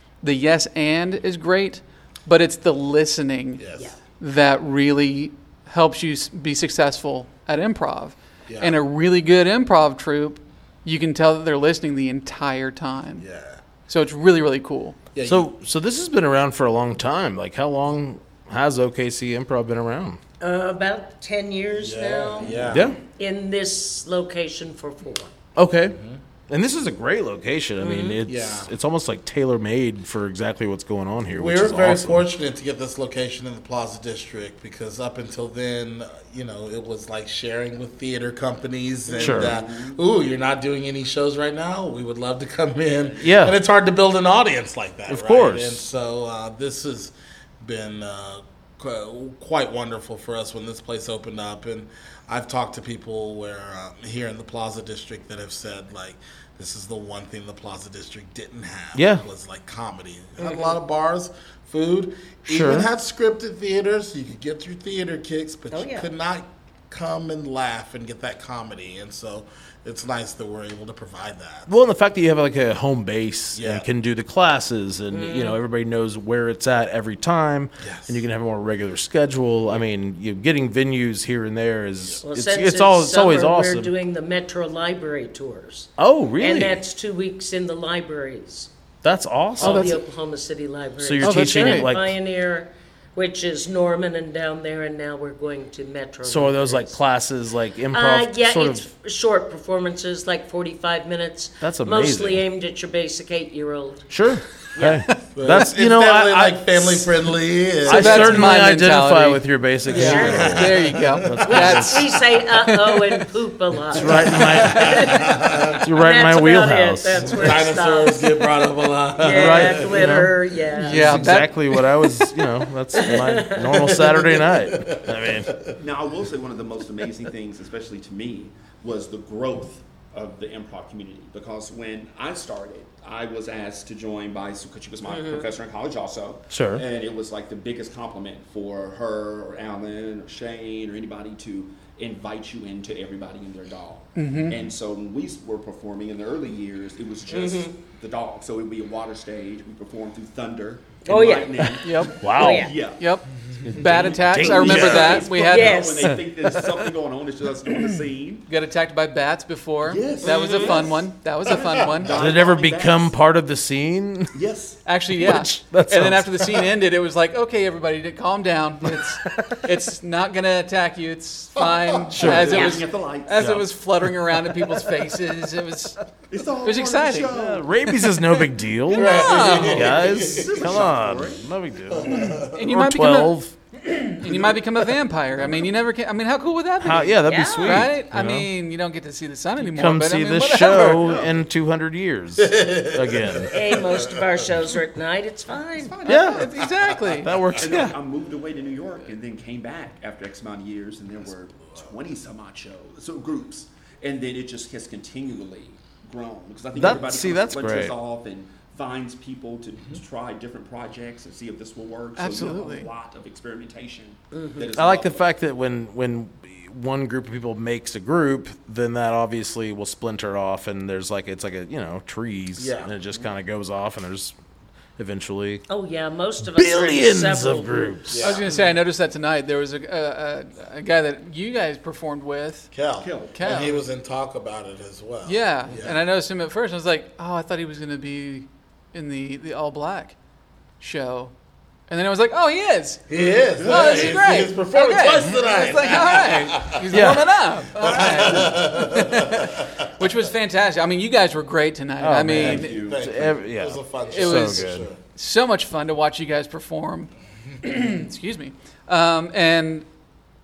the yes and is great, but it's the listening Yes. Yeah. that really helps you s- be successful at improv. Yeah. And a really good improv troupe, you can tell that they're listening the entire time. Yeah. So it's really, really cool. Yeah, you- so so this has been around for a long time like how long has okc improv been around Uh, about 10 years now yeah. Yeah. in this location for four. Okay. And this is a great location. I mean, it's mm-hmm. Yeah. it's almost like tailor made for exactly what's going on here. We which were is very awesome. fortunate to get this location in the Plaza District because up until then, uh, you know, it was like sharing with theater companies and, Sure. uh, ooh, you're not doing any shows right now. We would love to come in. Yeah. And it's hard to build an audience like that. Of right? course. And so uh, this has been uh, qu- quite wonderful for us when this place opened up. And I've talked to people where um, here in the Plaza District that have said, like, this is the one thing the Plaza District didn't have Yeah. was like comedy. It Mm-hmm. had a lot of bars, food, Sure. even had scripted theaters. You could get your theater kicks, but Oh, you yeah. could not come and laugh and get that comedy. And so it's nice that we're able to provide that. Well, and the fact that you have like a home base Yeah. Mm-hmm. and can do the classes, and you know everybody knows where it's at every time, Yes. and you can have a more regular schedule. I mean, you getting venues here and there is Well, it's, since it's, all it's always summer, awesome. We're doing the Metro Library tours. oh, really? And that's two weeks in the libraries. Oh, That's awesome. Oh, all the that's- Oklahoma City libraries. so you're Oh, that's teaching great. it like Pioneer, which is Norman and down there, and now we're going to Metro. so are those like libraries. classes like improv Uh, yeah, sort it's of f- short performances, like 45 minutes. That's Mostly amazing. aimed at your basic eight-year-old. sure. Hey, But that's it's, you know it's I, definitely I- like family friendly. And, I that's certainly my identify mentality. with your basic. Yeah. shit. There you go. That's We say uh-oh and poop a lot. That's Right in my, it's right in my about it. wheelhouse. That's where it stops. dinosaurs get brought up a lot. Yeah, Right, you know. glitter, yeah. yeah. That's That, exactly what I was, you know, that's my normal Saturday night. Oh, I mean, Now, I will say one of the most amazing things, especially to me, was the growth of the improv community. Because when I started, I was asked to join by Sue, 'cause she was my Mm-hmm. professor in college also. Sure. And it was like the biggest compliment for her or Alan or Shane or anybody to invite you into everybody and their dog. And so when we were performing in the early years, it was just Mm-hmm. the dog. So it would be a water stage. We performed through thunder. and Oh, yeah. lightning. yep. wow. Oh, yeah. Yeah. Yep. Bad attacks. I remember Yeah. that. We had Yes. When they think there's something going on, it's just on the scene. got attacked by bats before. Yes. That was a fun Yes. one. That was a fun one. Dog Did it ever calling backs. become part of the scene? Yes. Actually, yeah. Which- that and then sounds- after the scene ended, it was like, okay, everybody, d- calm down. It's it's not gonna attack you. It's fine. As it Yeah. was At the lights. as Yeah. it was fluttering around in people's faces, it was It's all It was part of the exciting. show. Uh, rabies is no big deal, guys. Come on, no big deal. and you Or might become twelve. a, and you might become a vampire. I mean, you never can. I mean, how cool would that be? How- yeah, that'd Yeah. be sweet. right? you I know? mean, you don't get to see the sun anymore. come but see I mean, this whatever. show in two hundred years again. Hey, most of our shows are at night. It's fine. Yeah, Exactly. that works. And then Yeah. I moved away to New York and then came back after X amount of years, and there were 20 some odd shows, so groups. And then it just has continually grown because I think That- everybody see, kinda that's splinters great. off and finds people to, to try different projects and see if this will work. So you Mm-hmm. Absolutely. Mm-hmm. have a lot of experimentation. that is I like the lovely. fact that when when one group of people makes a group, then that obviously will splinter off, and there's like it's like a you know trees, Yeah. and it just kind of goes off, and there's eventually Oh, yeah, most of us are in billions several of groups. I was gonna say I noticed that tonight. There was a a, a, a guy that you guys performed with. Cal. Kel. Kel. And he was in talk about it as well. Yeah. and I noticed him at first. and I was like, oh, I thought he was going to be in the, the all black show. And then I was like, oh, he is. he is. Oh, this He's- is great. He's performed Okay. twice I tonight. was like, all right. He's Yeah. warming up. All right. Which was fantastic. I mean, you guys were great tonight. I man. mean, Thank you. Thank you. Every- yeah. It was a fun show. It was- So good. so much fun to watch you guys perform. Excuse me. Um, and